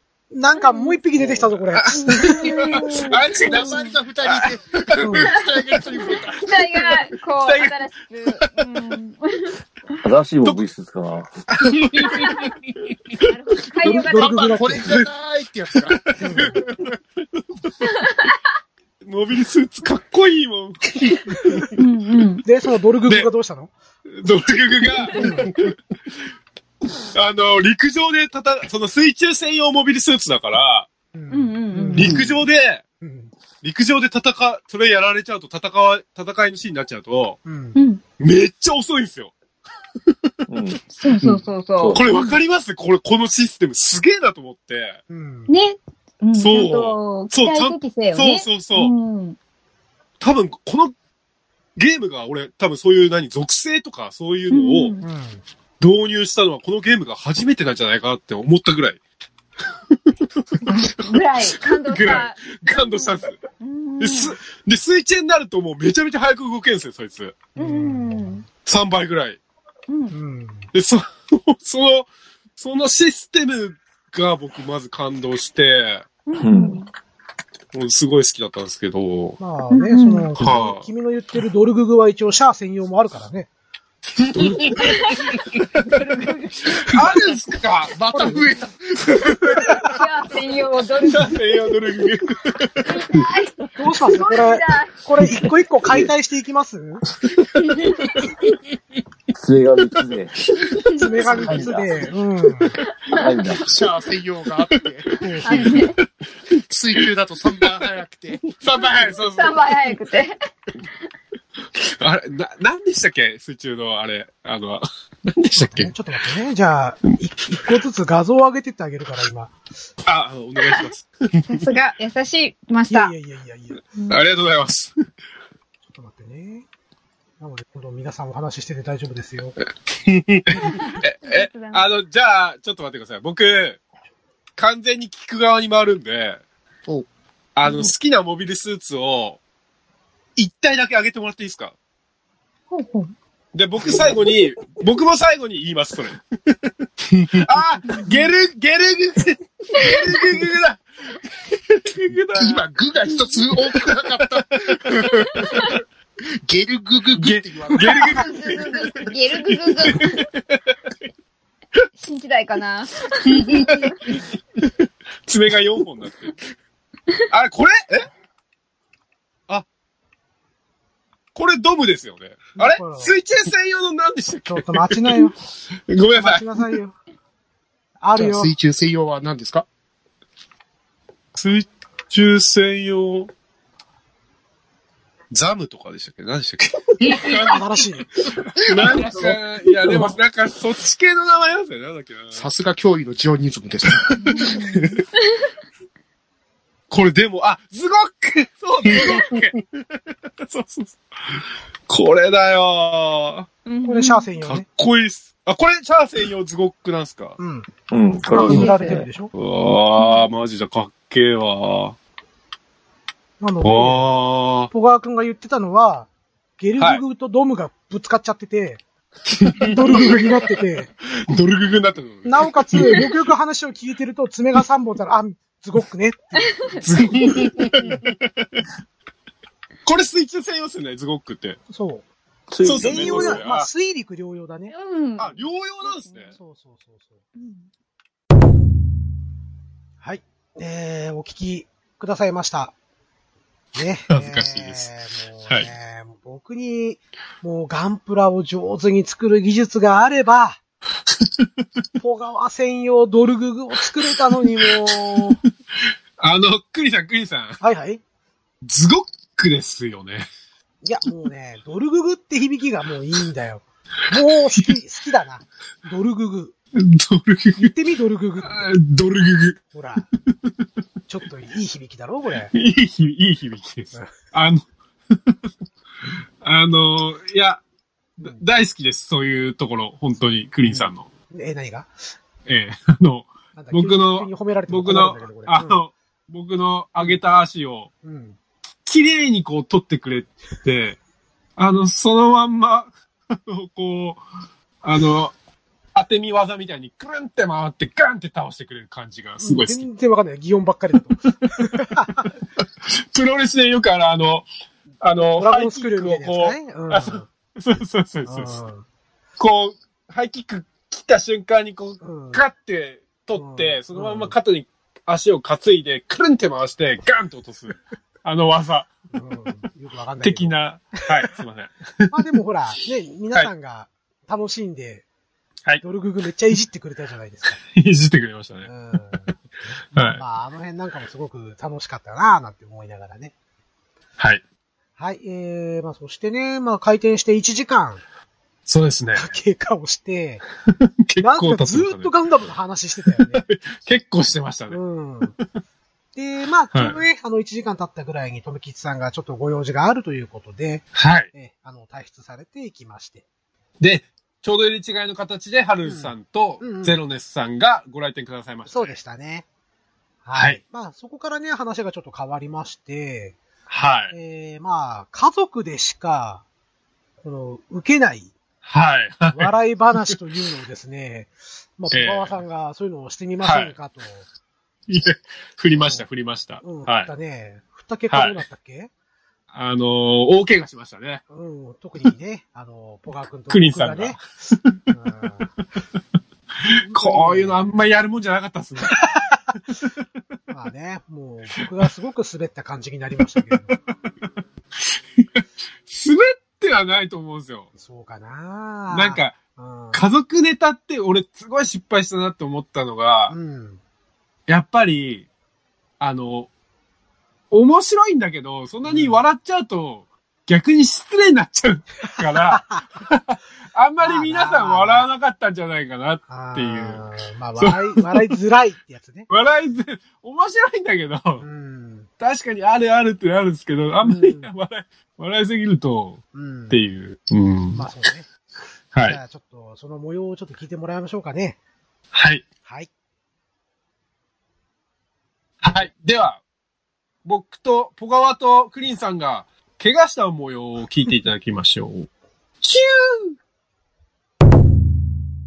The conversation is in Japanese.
なんかもう一匹出てきたぞ、これ。あれ違う。名前が二人いて、 うん二人が一人増えた。 期待が、こう、期待新しく。うん。新しいモビルスーツかな。なるほど。改良がドパルググパ、だこれじゃないってやつか。モビルスーツかっこいいもん。 うんうん。で、そのドルググがどうしたのドルググが、 あの、陸上でたた、その水中専用モビルスーツだから、ううんんうんうん。陸上で、うん。陸上で戦う、それやられちゃうと戦わ、戦いのシーンになっちゃうと、うんう。ん。めっちゃ遅いんですよ。うん。そうそうそうそこれわかりますこれ、このシステムすげえなと思って。うんう。。ね。うんそうちゃんと期待適正よそうね。そうそう。うん。多分、このゲームが俺、多分そういう何、属性とかそういうのをうんうん導入したのは、このゲームが初めてなんじゃないかなって思ったぐらい、ぐらい感動しぐらた。感動したんです。うんで、す、で、水中になるともうめちゃめちゃ早く動けるんですよ、そいつ。うん。 3倍ぐらい。うんうん。で、その、 その、そのシステムが僕まず感動して、うん。もうすごい好きだったんですけど、 まあね、うんそのは、あ君の言ってるドルググは一応シャア専用もあるからね。あるんすかまた増えた。シャア専用ドルシャー専用ドルググどうしますすごこいんれ、だ。これ一個一個解体していきます杖が3つで、爪が3つで。うん。高いんだ。シャア専用があって、あのね水中だと3番早くて、 3倍早い、そうスそタンう。バイ早くて。あれ、な、なんでしたっけ水中のあれ、あの、なんでしたっけちょっと待ってね。じゃあ、い一個ずつ画像を上げてってあげるから、今。あ、お願いします。さすが、優しい、マスいやタいー。やいやいやいや。ありがとうございます。ちょっと待ってね。なので、今度皆さんお話ししてて大丈夫ですよ。え、あの、じゃあ、ちょっと待ってください。僕、完全に聞く側に回るんでお、あの、好きなモビルスーツを、一体だけ上げてもらっていいですかほうほうで、 僕最後に、僕も最後に言います、それ。あゲル、ゲルググ、ゲルグググだゲルググだ今、具が一つ大きくなか った。ゲルグググって言わない。ゲルグググググゲルグ ググ。新時代かな。爪が4本になってる。あれ、これえあ、これドムですよね。あれだから水中専用の何でしたっちょっと待ちなよ。けごめんなさ待いち。なさいよ。あじるゃあよ。水中専用は何ですか水中専用、ザムとかでしたっけ何でしたっ新しい。けなんか、いやでもなんかそっち系の名前なんですよね。なんだっけな。さすが脅威のジオニズムです。これでも、あ、ズゴックそう、ズゴックそうそうそう。これだよこれシャアス。専ー用かっね。こいいっす。あ、これシャア専用ズゴックなんすかうん。うん、これ売はられてるでしょうわー、マジだ、かっけーわなのー。で、わー。小川くんが言ってたのは、ゲルググとドムがぶつかっちゃってて、ドルググになってて、ドルググになったの。なおかつ、よくよく話を聞いてると爪が3本たら、あ、すごくねっていう。これ水中専用っすよね、ズゴックって。そう。ついそうそう専用そうだ。そうまあ、水陸両用だね。うん。あ、療養なんですね。そうそうそうそう。はい。えー、お聞きくださいました。ね。恥ずかしいですえーもうね、僕に、もうガンプラを上手に作る技術があれば、 小川専用ドルググを作れたのにもう、あの、クリさん、クリさん、はいはい。ズゴックですよね。いや、もうね、ドルググって響きがもういいんだよ。もう好き、好きだな。ドルググ。ドルググ言ってみ、ドルググ。あー。 ドルググ。ほら。ちょっといい響きだろ、これ。いいひ、いい響きです。あの、 あの、いや、だ大好きです。そういうところ、本当に、クリンさんの。え、何がええ、あの、なんだ僕の急に急に褒められても僕困るのんだけど、これあの、僕の上げた足を、うんうん。綺麗にこう取ってくれて、あの、そのまんま、あの、こう、あの、当て身技みたいにくるんって回ってガンって倒してくれる感じがすごい好き。全然わかんない。擬音ばっかりだと。プロレスでよくあの、あの、あの、ドラハゴインキスクリュッークみたをいなこやつね。うん。う、あそうそうそうそうそうそううんこう、ハイキック来た瞬間にこう、うんガッて取って、うんそのまんま肩に足を担いで、くるんって回して、ガンって落とす。あの技、うんよくわかんないけ的ど。な。はい、すいません。まあでもほら、ね、皆さんが楽しんで、はいドルググめっちゃいじってくれたじゃないですか。いじってくれましたうね。 ん。はいま。ああの辺なんかもすごく楽しかったなぁなんて思いながらね。はい。はい。えー、まあそしてね、まあ回転して1時間そうですね。経過をして、結なん構か経ってまずしたーっねと。ガンダムの話してたよね。結構してましたね。うん。で、まあ、ちょうどね、あの、1時間経ったぐらいに、とめきちさんがちょっとご用事があるということで、はい。え、あの、退出されていきまして。で、ちょうど入れ違いの形で、ハルさんとうんうんうんゼロネスさんがご来店くださいました。そうでしたね。はいまあ、そこからね、話がちょっと変わりまして、はい。えー、まあ、家族でしか、この、受けないはい。はい。笑い話というのをですね、まあ、ええ小川さんがそういうのをしてみませんかと、いや 振りました、振りました。うん、は振っいた。ね。振った結果どうなったっけ、あのー、大怪我しましたね。うん、特に ね、あの、ポガー君とクリンさんがね。うん こういうのあんまりやるもんじゃなかったっすね。まあね、もう僕がすごく滑った感じになりましたけ ど。滑ってはないと思うんですよ。そうかななん、か、うん家族ネタって俺すごい失敗したなって思ったのが、うん。やっぱり、あの、面白いんだけど、そんなに笑っちゃうと、逆に失礼になっちゃう から、あんまり皆さん笑わなかったんじゃないかな。っていうあー。まあ、笑い、笑いづらいってやつね。笑いず、面白いんだけど、うん。確かにあるあるってなるんですけど、あんまりうん笑い、笑いすぎると、うん。っていう。うん。まあそうね。はじゃい。あちょっと、その模様をちょっと聞いてもらいましょうかね。はい。はい。はい。では、僕と、ポガワとクリンさんが、怪我した模様を聞いていただきましょ う。キュー